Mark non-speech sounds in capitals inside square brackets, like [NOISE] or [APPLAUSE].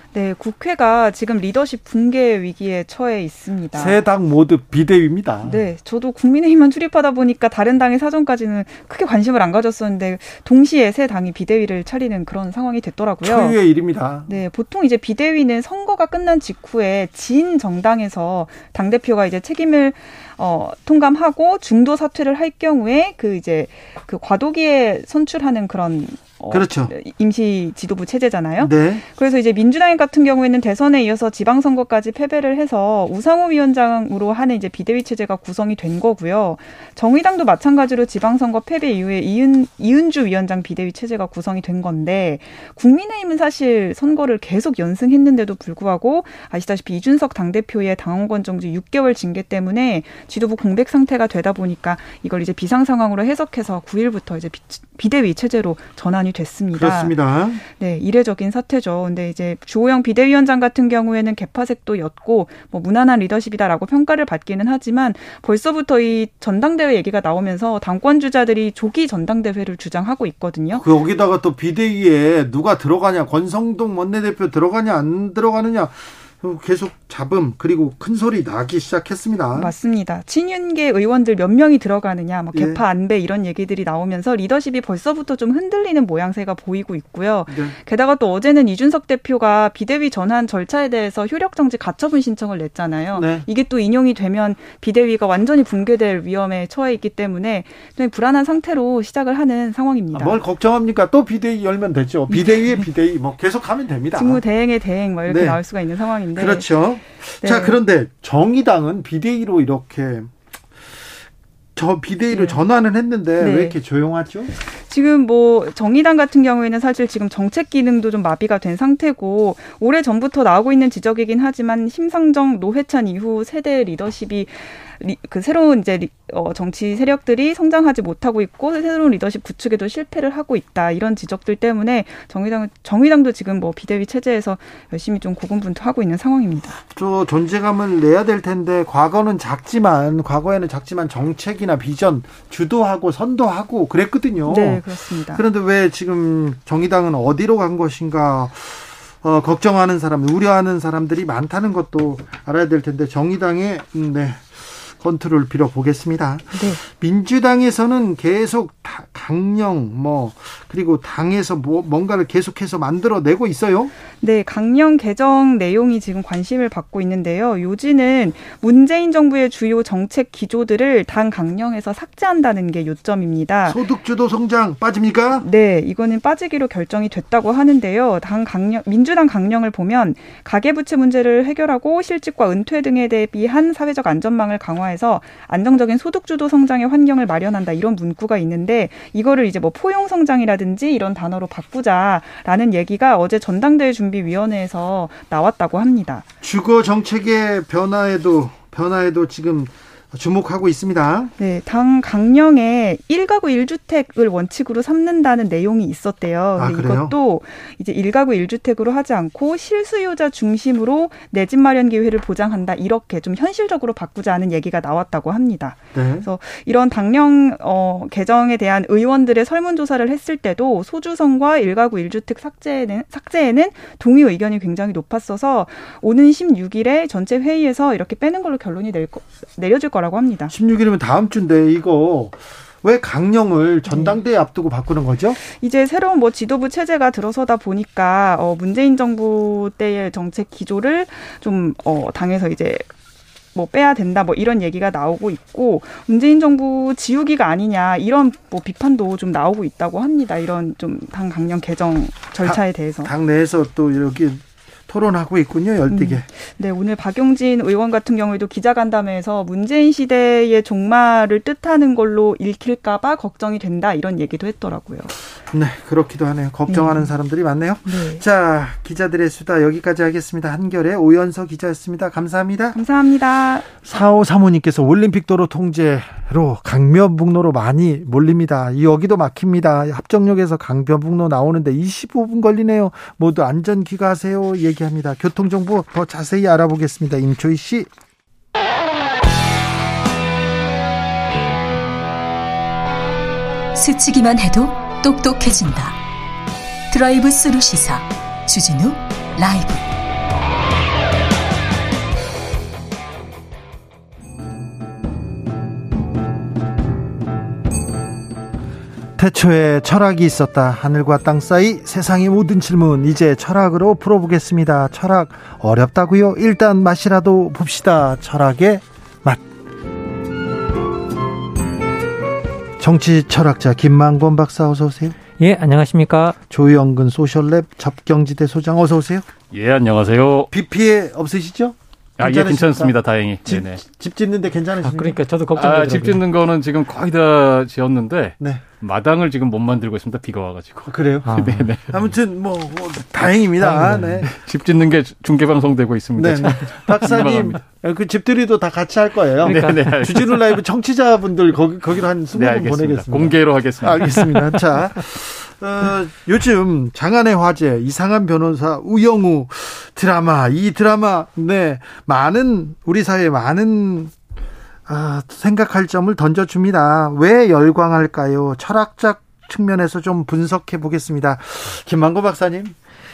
네, 국회가 지금 리더십 붕괴 위기에 처해 있습니다. 세 당 모두 비대위입니다. 네, 저도 국민의힘만 출입하다 보니까 다른 당의 사정까지는 크게 관심을 안 가졌었는데 동시에 세 당이 비대위를 차리는 그런 상황이 됐더라고요. 초유의 일입니다. 네, 보통 이제 비대위는 선거가 끝난 직후에 진 정당에서 당 대표가 이제 책임을 어, 통감하고 중도 사퇴를 할 경우에 그 이제 그 과도기에 선출하는 그런 어, 그렇죠. 임시 지도부 체제잖아요. 네. 그래서 이제 민주당 같은 경우에는 대선에 이어서 지방선거까지 패배를 해서 우상호 위원장으로 하는 이제 비대위 체제가 구성이 된 거고요. 정의당도 마찬가지로 지방선거 패배 이후에 이은 이은주 위원장 비대위 체제가 구성이 된 건데 국민의힘은 사실 선거를 계속 연승했는데도 불구하고 아시다시피 이준석 당대표의 당원권 정지 6개월 징계 때문에 지도부 공백 상태가 되다 보니까 이걸 이제 비상 상황으로 해석해서 9일부터 이제 비대위 체제로 전환이 됐습니다. 그렇습니다. 네, 이례적인 사태죠. 근데 이제 주호영 비대위원장 같은 경우에는 개파색도 였고 뭐 무난한 리더십이다라고 평가를 받기는 하지만 벌써부터 이 전당대회 얘기가 나오면서 당권 주자들이 조기 전당대회를 주장하고 있거든요. 그 여기다가 또 비대위에 누가 들어가냐, 권성동 원내대표 들어가냐 안 들어가느냐 계속 잡음 그리고 큰 소리 나기 시작했습니다. 맞습니다. 친윤계 의원들 몇 명이 들어가느냐, 뭐 예. 개파 예. 안배 이런 얘기들이 나오면서 리더십이 벌써부터 좀 흔들리는 모양새가 보이고 있고요. 네. 게다가 또 어제는 이준석 대표가 비대위 전환 절차에 대해서 효력 정지 가처분 신청을 냈잖아요. 네. 이게 또 인용이 되면 비대위가 완전히 붕괴될 위험에 처해 있기 때문에 불안한 상태로 시작을 하는 상황입니다. 아, 뭘 걱정합니까? 또 비대위 열면 되죠. 비대위에 비대위 뭐 계속 하면 됩니다. 직무 대행의 대행 뭐 이렇게 네. 나올 수가 있는 상황입니다. 상황인데. 그렇죠. 네. 자, 그런데 정의당은 비대위로 이렇게 저 비대위를 네. 전환을 했는데 네. 왜 이렇게 조용하죠? 지금 뭐 정의당 같은 경우에는 사실 지금 정책 기능도 좀 마비가 된 상태고 오래 전부터 나오고 있는 지적이긴 하지만 심상정 노회찬 이후 세대 리더십이 리, 그 새로운 이제 리, 어, 정치 세력들이 성장하지 못하고 있고 새로운 리더십 구축에도 실패를 하고 있다 이런 지적들 때문에 정의당 정의당도 지금 뭐 비대위 체제에서 열심히 좀 고군분투하고 있는 상황입니다. 또 존재감을 내야 될 텐데 과거는 작지만 과거에는 작지만 정책이나 비전 주도하고 선도하고 그랬거든요. 네 그렇습니다. 그런데 왜 지금 정의당은 어디로 간 것인가? 어, 걱정하는 사람, 우려하는 사람들이 많다는 것도 알아야 될 텐데 정의당의 음, 네, 컨트롤 빌어보겠습니다. 네. 민주당에서는 계속 강령 뭐 그리고 당에서 뭐 뭔가를 계속해서 만들어내고 있어요. 네, 강령 개정 내용이 지금 관심을 받고 있는데요. 요지는 문재인 정부의 주요 정책 기조들을 당 강령에서 삭제한다는 게 요점입니다. 소득주도 성장 빠집니까? 네, 이거는 빠지기로 결정이 됐다고 하는데요. 당 강령 민주당 강령을 보면 가계부채 문제를 해결하고 실직과 은퇴 등에 대비한 사회적 안전망을 강화 해서 안정적인 소득주도 성장의 환경을 마련한다 이런 문구가 있는데 이거를 이제 뭐 포용 성장이라든지 이런 단어로 바꾸자라는 얘기가 어제 전당대회 준비위원회에서 나왔다고 합니다. 주거 정책의 변화에도 변화에도 지금 주목하고 있습니다. 네, 당 강령에 1가구 1주택을 원칙으로 삼는다는 내용이 있었대요. 아, 이것도 이제 1가구 1주택으로 하지 않고 실수요자 중심으로 내 집 마련 기회를 보장한다. 이렇게 좀 현실적으로 바꾸자는 얘기가 나왔다고 합니다. 네. 그래서 이런 당령 어, 개정에 대한 의원들의 설문조사를 했을 때도 소주성과 1가구 1주택 삭제에는 삭제에는 동의 의견이 굉장히 높았어서 오는 16일에 전체 회의에서 이렇게 빼는 걸로 결론이 낼 거, 내려질 거 거라고 합니다. 16일이면 다음 주인데 이거 왜 강령을 전당대회 네. 앞두고 바꾸는 거죠? 이제 새로운 뭐 지도부 체제가 들어서다 보니까 어 문재인 정부 때의 정책 기조를 좀어 당에서 이제 뭐 빼야 된다 뭐 이런 얘기가 나오고 있고 문재인 정부 지우기가 아니냐 이런 뭐 비판도 좀 나오고 있다고 합니다. 이런 좀 당 강령 개정 절차에 대해서 당 내에서 또 이렇게 토론하고 있군요, 열띠게. 음. 네, 오늘 박용진 의원 같은 경우에도 기자간담회에서 문재인 시대의 종말을 뜻하는 걸로 읽힐까봐 걱정이 된다 이런 얘기도 했더라고요. 네, 그렇기도 하네요. 걱정하는 네. 사람들이 많네요. 네. 자, 기자들의 수다 여기까지 하겠습니다. 한결의 오연서 기자였습니다. 감사합니다. 감사합니다. 4호 사모님께서 올림픽 도로 통제로 강변북로로 많이 몰립니다. 여기도 막힙니다. 합정역에서 강변북로 나오는데 25분 걸리네요. 모두 안전 귀가하세요. 얘기 합니다. 교통정보 더 자세히 알아보겠습니다. 임초희 씨. 스치기만 해도 똑똑해진다. 드라이브 스루 시사 주진우 라이브. 태초에 철학이 있었다. 하늘과 땅 사이 세상의 모든 질문 이제 철학으로 풀어보겠습니다. 철학 어렵다고요? 일단 맛이라도 봅시다. 철학의 맛. 정치 철학자 김만권 박사 어서 오세요. 예, 안녕하십니까. 조영근 소셜랩 접경지대 소장 어서 오세요. 예, 안녕하세요. 비 피해 없으시죠? 아, 예, 괜찮습니다. 다행히. 집, 네네. 집 짓는데 괜찮으십니까? 아, 그러니까 저도 걱정되더라고요. 아, 집 짓는 거는 지금 거의 다 지었는데 네. 마당을 지금 못 만들고 있습니다. 비가 와가지고. 아, 그래요? 아. [LAUGHS] 네네. 아무튼 뭐, 뭐 다행입니다. 네. 집 짓는 게 중계 방송되고 있습니다. 네. [LAUGHS] 박사님, 그 집들이도 다 같이 할 거예요. 그러니까. 네네. 주진우 라이브 청취자분들 거기 거기로 한 20분 네, 보내겠습니다. 공개로 하겠습니다. 알겠습니다. 자. 어, 요즘 장안의 화제 이상한 변호사 우영우 드라마 이 드라마 네 많은 우리 사회에 많은 아, 생각할 점을 던져줍니다. 왜 열광할까요? 철학적 측면에서 좀 분석해 보겠습니다. 김만고 박사님.